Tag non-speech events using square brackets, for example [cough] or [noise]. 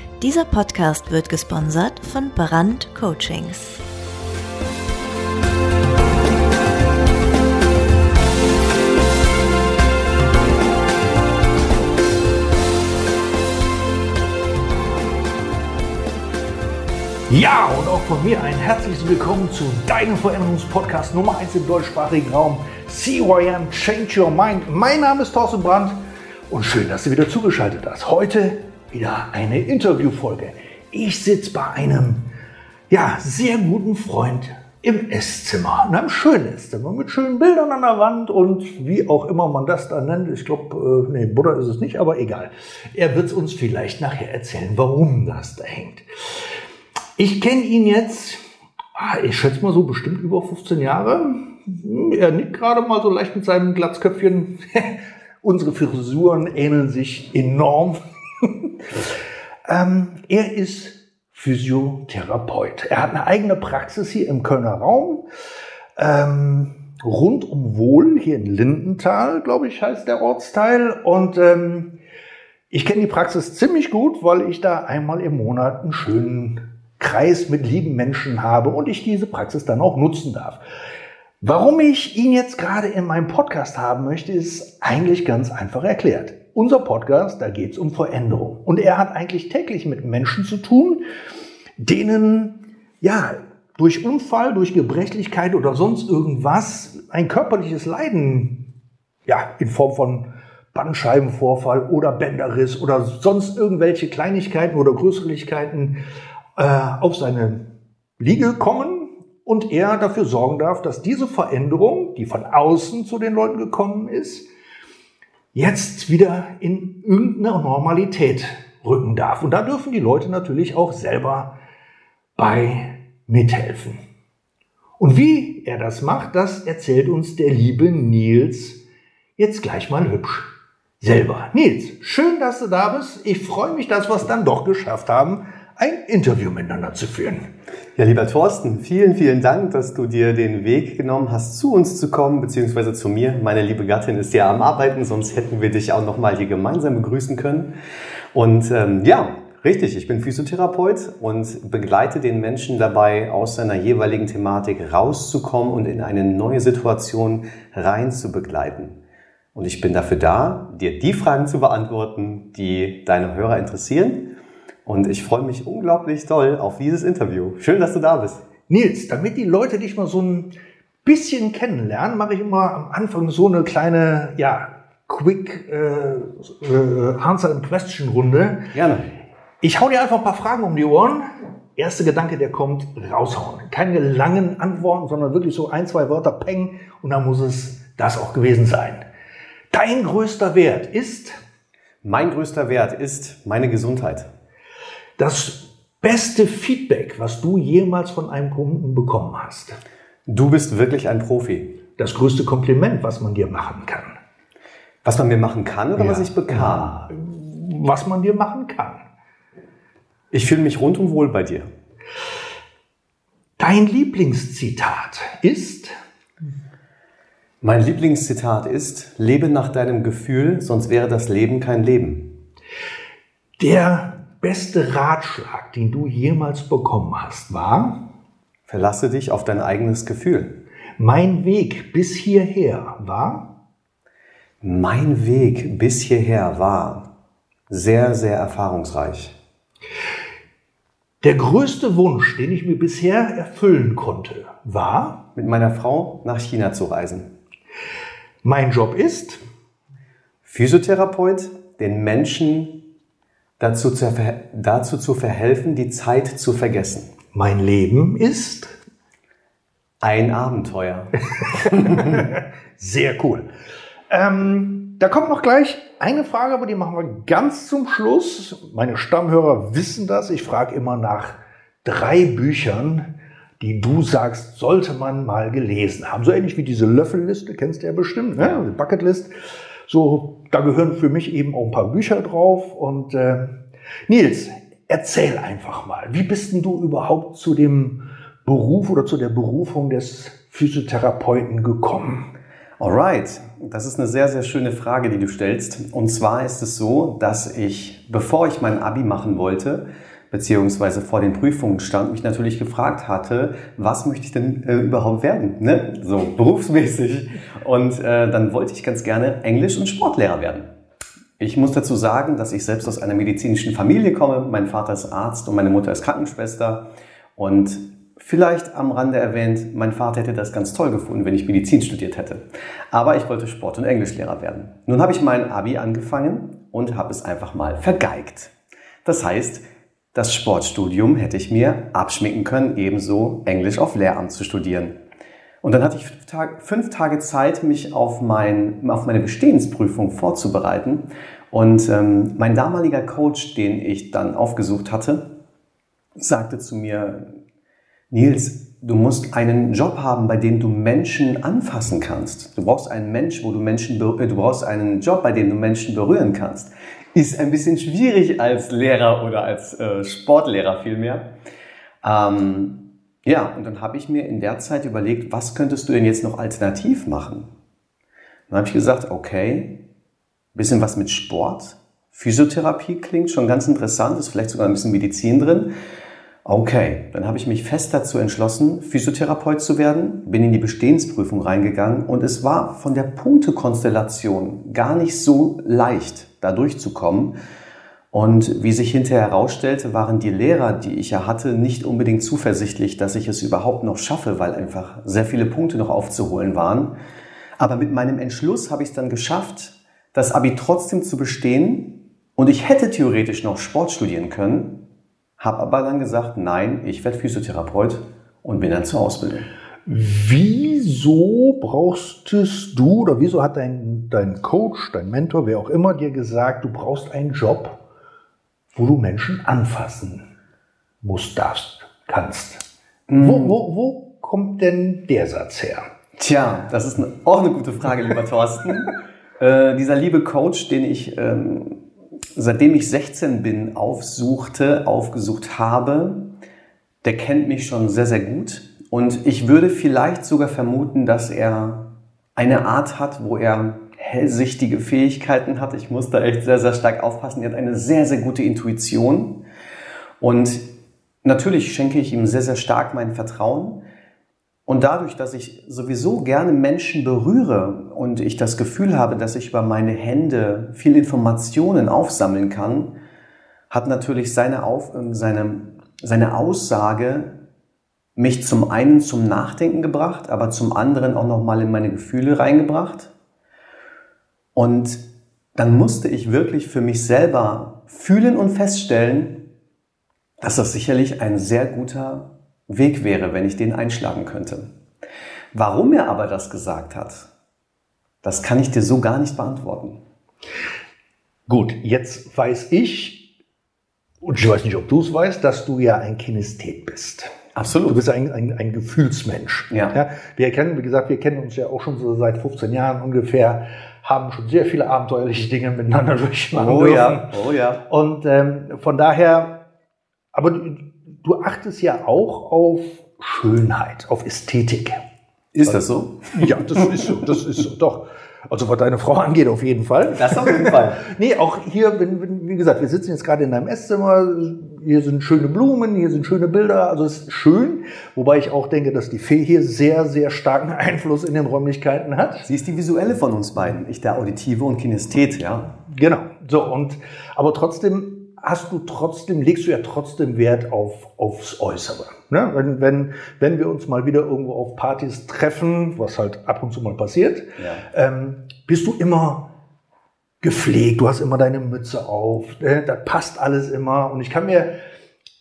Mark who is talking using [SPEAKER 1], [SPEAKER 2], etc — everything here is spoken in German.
[SPEAKER 1] Dieser Podcast wird gesponsert von Brand Coachings.
[SPEAKER 2] Ja, und auch von mir ein herzliches Willkommen zu deinem Veränderungspodcast Nummer 1 im deutschsprachigen Raum, CYM Change Your Mind. Mein Name ist Thorsten Brandt und schön, dass du wieder zugeschaltet hast. Heute wieder eine Interviewfolge. Ich sitze bei einem ja, sehr guten Freund im Esszimmer, in einem schönen Esszimmer mit schönen Bildern an der Wand und wie auch immer man das da nennt. Ich glaube, äh, nee, Buddha ist es nicht, aber egal. Er wird uns vielleicht nachher erzählen, warum das da hängt. Ich kenne ihn jetzt, ah, ich schätze mal so bestimmt über 15 Jahre. Er nickt gerade mal so leicht mit seinem Glatzköpfchen. [laughs] Unsere Frisuren ähneln sich enorm. [laughs] ähm, er ist Physiotherapeut. Er hat eine eigene Praxis hier im Kölner Raum. Ähm, rund um Wohl, hier in Lindenthal, glaube ich, heißt der Ortsteil. Und ähm, ich kenne die Praxis ziemlich gut, weil ich da einmal im Monat einen schönen Kreis mit lieben Menschen habe und ich diese Praxis dann auch nutzen darf. Warum ich ihn jetzt gerade in meinem Podcast haben möchte, ist eigentlich ganz einfach erklärt. Unser Podcast, da geht es um Veränderung. Und er hat eigentlich täglich mit Menschen zu tun, denen ja durch Unfall, durch Gebrechlichkeit oder sonst irgendwas ein körperliches Leiden ja in Form von Bandscheibenvorfall oder Bänderriss oder sonst irgendwelche Kleinigkeiten oder Größerlichkeiten äh, auf seine Liege kommen und er dafür sorgen darf, dass diese Veränderung, die von außen zu den Leuten gekommen ist, jetzt wieder in irgendeine Normalität rücken darf. Und da dürfen die Leute natürlich auch selber bei mithelfen. Und wie er das macht, das erzählt uns der liebe Nils jetzt gleich mal hübsch selber. Nils, schön, dass du da bist. Ich freue mich, dass wir es dann doch geschafft haben, ein Interview miteinander zu führen.
[SPEAKER 3] Ja, lieber Thorsten, vielen, vielen Dank, dass du dir den Weg genommen hast, zu uns zu kommen, beziehungsweise zu mir. Meine liebe Gattin ist ja am Arbeiten, sonst hätten wir dich auch nochmal hier gemeinsam begrüßen können. Und ähm, ja, richtig, ich bin Physiotherapeut und begleite den Menschen dabei, aus seiner jeweiligen Thematik rauszukommen und in eine neue Situation rein zu begleiten. Und ich bin dafür da, dir die Fragen zu beantworten, die deine Hörer interessieren und ich freue mich unglaublich toll auf dieses Interview. Schön, dass du da bist.
[SPEAKER 2] Nils, damit die Leute dich mal so ein bisschen kennenlernen, mache ich immer am Anfang so eine kleine, ja, Quick äh, äh, Answer and Question Runde.
[SPEAKER 3] Gerne.
[SPEAKER 2] Ich hau dir einfach ein paar Fragen um die Ohren. Erster Gedanke, der kommt, raushauen. Keine langen Antworten, sondern wirklich so ein, zwei Wörter peng und dann muss es das auch gewesen sein. Dein größter Wert ist?
[SPEAKER 3] Mein größter Wert ist meine Gesundheit.
[SPEAKER 2] Das beste Feedback, was du jemals von einem Kunden bekommen hast.
[SPEAKER 3] Du bist wirklich ein Profi.
[SPEAKER 2] Das größte Kompliment, was man dir machen kann.
[SPEAKER 3] Was man mir machen kann oder ja. was ich bekam?
[SPEAKER 2] Was man dir machen kann.
[SPEAKER 3] Ich fühle mich rundum wohl bei dir.
[SPEAKER 2] Dein Lieblingszitat ist?
[SPEAKER 3] Mein Lieblingszitat ist, lebe nach deinem Gefühl, sonst wäre das Leben kein Leben.
[SPEAKER 2] Der beste Ratschlag, den du jemals bekommen hast, war?
[SPEAKER 3] Verlasse dich auf dein eigenes Gefühl.
[SPEAKER 2] Mein Weg bis hierher war?
[SPEAKER 3] Mein Weg bis hierher war sehr, sehr erfahrungsreich.
[SPEAKER 2] Der größte Wunsch, den ich mir bisher erfüllen konnte, war?
[SPEAKER 3] Mit meiner Frau nach China zu reisen.
[SPEAKER 2] Mein Job ist?
[SPEAKER 3] Physiotherapeut, den Menschen dazu zu, dazu zu verhelfen, die Zeit zu vergessen.
[SPEAKER 2] Mein Leben ist
[SPEAKER 3] ein Abenteuer. [laughs]
[SPEAKER 2] Sehr cool. Ähm, da kommt noch gleich eine Frage, aber die machen wir ganz zum Schluss. Meine Stammhörer wissen das. Ich frage immer nach drei Büchern, die du sagst, sollte man mal gelesen haben. So ähnlich wie diese Löffelliste, kennst du ja bestimmt, ne? Die Bucketlist. So, da gehören für mich eben auch ein paar Bücher drauf. Und äh, Nils, erzähl einfach mal, wie bist denn du überhaupt zu dem Beruf oder zu der Berufung des Physiotherapeuten gekommen?
[SPEAKER 3] Alright, das ist eine sehr, sehr schöne Frage, die du stellst. Und zwar ist es so, dass ich, bevor ich mein Abi machen wollte, beziehungsweise vor den Prüfungen stand, mich natürlich gefragt hatte, was möchte ich denn äh, überhaupt werden, ne? so berufsmäßig. Und äh, dann wollte ich ganz gerne Englisch- und Sportlehrer werden. Ich muss dazu sagen, dass ich selbst aus einer medizinischen Familie komme. Mein Vater ist Arzt und meine Mutter ist Krankenschwester. Und vielleicht am Rande erwähnt, mein Vater hätte das ganz toll gefunden, wenn ich Medizin studiert hätte. Aber ich wollte Sport- und Englischlehrer werden. Nun habe ich mein Abi angefangen und habe es einfach mal vergeigt. Das heißt, das Sportstudium hätte ich mir abschminken können, ebenso Englisch auf Lehramt zu studieren. Und dann hatte ich fünf Tage, fünf Tage Zeit, mich auf, mein, auf meine Bestehensprüfung vorzubereiten. Und ähm, mein damaliger Coach, den ich dann aufgesucht hatte, sagte zu mir, Nils, du musst einen Job haben, bei dem du Menschen anfassen kannst. Du brauchst einen Mensch, wo du Menschen, äh, du brauchst einen Job, bei dem du Menschen berühren kannst. Ist ein bisschen schwierig als Lehrer oder als äh, Sportlehrer vielmehr. Ähm, ja, und dann habe ich mir in der Zeit überlegt, was könntest du denn jetzt noch alternativ machen? Dann habe ich gesagt, okay, bisschen was mit Sport. Physiotherapie klingt schon ganz interessant, ist vielleicht sogar ein bisschen Medizin drin. Okay, dann habe ich mich fest dazu entschlossen, Physiotherapeut zu werden, bin in die Bestehensprüfung reingegangen und es war von der Punktekonstellation gar nicht so leicht, da durchzukommen. Und wie sich hinterher herausstellte, waren die Lehrer, die ich ja hatte, nicht unbedingt zuversichtlich, dass ich es überhaupt noch schaffe, weil einfach sehr viele Punkte noch aufzuholen waren. Aber mit meinem Entschluss habe ich es dann geschafft, das Abi trotzdem zu bestehen. Und ich hätte theoretisch noch Sport studieren können, habe aber dann gesagt, nein, ich werde Physiotherapeut und bin dann zur Ausbildung.
[SPEAKER 2] Wieso brauchstest du oder wieso hat dein, dein Coach, dein Mentor, wer auch immer dir gesagt, du brauchst einen Job, wo du Menschen anfassen musst, darfst, kannst. Mhm. Wo, wo, wo kommt denn der Satz her?
[SPEAKER 3] Tja, das ist eine, auch eine gute Frage, lieber Thorsten. [laughs] äh, dieser liebe Coach, den ich ähm, seitdem ich 16 bin aufsuchte, aufgesucht habe, der kennt mich schon sehr, sehr gut. Und ich würde vielleicht sogar vermuten, dass er eine Art hat, wo er hellsichtige Fähigkeiten hat. Ich muss da echt sehr, sehr stark aufpassen. Er hat eine sehr, sehr gute Intuition. Und natürlich schenke ich ihm sehr, sehr stark mein Vertrauen. Und dadurch, dass ich sowieso gerne Menschen berühre und ich das Gefühl habe, dass ich über meine Hände viel Informationen aufsammeln kann, hat natürlich seine, Auf, seine, seine Aussage mich zum einen zum Nachdenken gebracht, aber zum anderen auch nochmal in meine Gefühle reingebracht. Und dann musste ich wirklich für mich selber fühlen und feststellen, dass das sicherlich ein sehr guter Weg wäre, wenn ich den einschlagen könnte. Warum er aber das gesagt hat, das kann ich dir so gar nicht beantworten.
[SPEAKER 2] Gut, jetzt weiß ich, und ich weiß nicht, ob du es weißt, dass du ja ein Kinesthet bist.
[SPEAKER 3] Absolut.
[SPEAKER 2] Du bist ein, ein, ein Gefühlsmensch. Ja. ja. Wir kennen, wie gesagt, wir kennen uns ja auch schon so seit 15 Jahren ungefähr haben schon sehr viele abenteuerliche Dinge miteinander [laughs] durchmachen
[SPEAKER 3] oh, dürfen. Ja. Oh ja.
[SPEAKER 2] Und ähm, von daher, aber du, achtest ja auch auf Schönheit, auf Ästhetik.
[SPEAKER 3] Ist das so?
[SPEAKER 2] Ja, das ist so, das ist so, doch. Also was deine Frau angeht, auf jeden Fall.
[SPEAKER 3] Das auf jeden Fall.
[SPEAKER 2] nee, auch hier, wenn, wenn, wie gesagt, wir sitzen jetzt gerade in deinem Esszimmer, hier sind schöne Blumen, hier sind schöne Bilder, also es ist schön, wobei ich auch denke, dass die Fee hier sehr, sehr starken Einfluss in den Räumlichkeiten hat.
[SPEAKER 3] Sie ist die visuelle von uns beiden, ich der auditive und Kinesthet, ja.
[SPEAKER 2] Genau, so und, aber trotzdem hast du trotzdem, legst du ja trotzdem Wert auf, aufs Äußere. Ne? Wenn, wenn, wenn wir uns mal wieder irgendwo auf Partys treffen, was halt ab und zu mal passiert, ja. ähm, bist du immer gepflegt, du hast immer deine Mütze auf, ne? das passt alles immer. Und ich kann mir